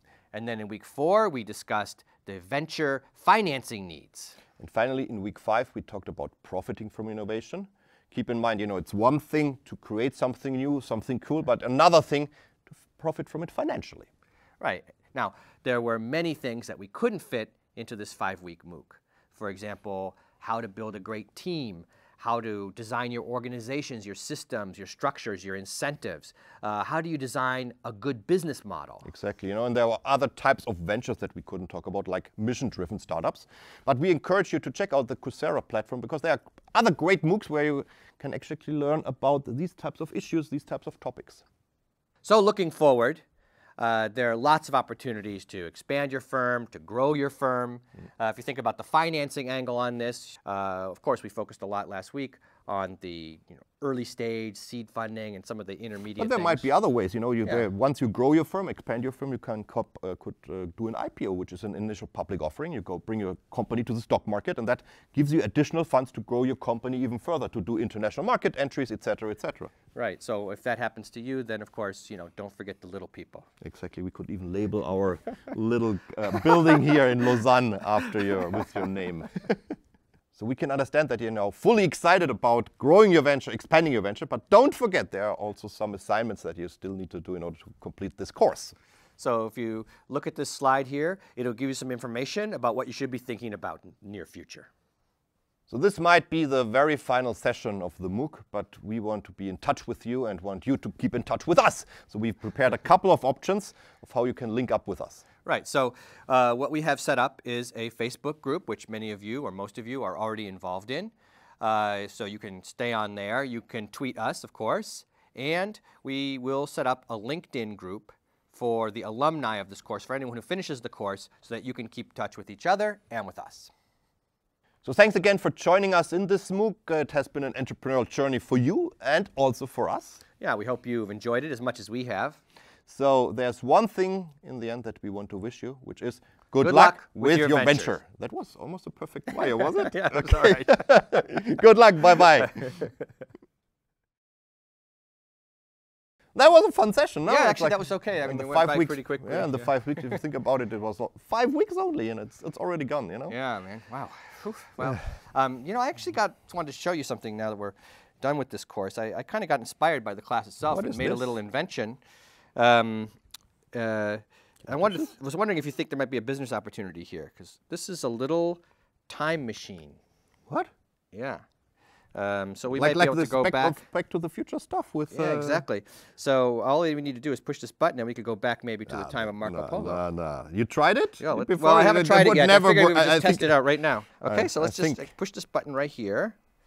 And then in week four, we discussed the venture financing needs. And finally, in week five, we talked about profiting from innovation. Keep in mind, you know, it's one thing to create something new, something cool, but another thing to profit from it financially. Right. Now, there were many things that we couldn't fit into this five week MOOC. For example, how to build a great team, how to design your organizations, your systems, your structures, your incentives. Uh, how do you design a good business model? Exactly, you know, and there were other types of ventures that we couldn't talk about, like mission-driven startups. But we encourage you to check out the Coursera platform because there are other great MOOCs where you can actually learn about these types of issues, these types of topics. So, looking forward, uh, there are lots of opportunities to expand your firm, to grow your firm. Uh, if you think about the financing angle on this, uh, of course, we focused a lot last week on the you know, early stage seed funding and some of the intermediate. But there might be other ways. You know, you, Yeah. there- once you grow your firm, expand your firm, you can cop, uh, could uh, do an IPO, which is an initial public offering. You go bring your company to the stock market, and that gives you additional funds to grow your company even further, to do international market entries, etc., etc. Right. So if that happens to you, then of course, you know, don't forget the little people. Exactly. We could even label our little uh, building here in Lausanne after your with your name. so we can understand that you're now fully excited about growing your venture, expanding your venture, but don't forget there are also some assignments that you still need to do in order to complete this course. So if you look at this slide here, it'll give you some information about what you should be thinking about in the near future. So this might be the very final session of the MOOC, but we want to be in touch with you and want you to keep in touch with us. So we've prepared a couple of options of how you can link up with us. Right. So uh, what we have set up is a Facebook group, which many of you or most of you are already involved in. Uh, so you can stay on there. You can tweet us, of course, and we will set up a LinkedIn group for the alumni of this course, for anyone who finishes the course, so that you can keep touch with each other and with us. So thanks again for joining us in this MOOC. It has been an entrepreneurial journey for you and also for us. Yeah, we hope you've enjoyed it as much as we have. So there's one thing in the end that we want to wish you, which is good, Good luck, luck with with your your, venture. That was almost a perfect fire, was it? Yeah, that's all right. good luck. Bye bye. That was a fun session. No? Yeah, It's actually, that was okay. I mean, the it went five by weeks, pretty quickly, Yeah, in the yeah. five weeks, if you think about it, it was five weeks only, and it's it's already gone. You know. Yeah, man. Wow. Whew. Well, um, you know, I actually got wanted to show you something now that we're done with this course. I, I kind of got inspired by the class itself What and made a little invention. Um, uh, I was wondering if you think there might be a business opportunity here, because this is a little time machine. What? Yeah. Um, so we like might like be able to go back, back. to the Future stuff with. Yeah, uh, exactly. So all we need to do is push this button, and we could go back maybe to the time of Marco Nah, Polo. nah, nah. You tried it? Yeah, let- Before well, I haven't it tried it would yet. Never I figured we would I- I just test it out right now. Okay, I- so let's just think- uh, push this button right here.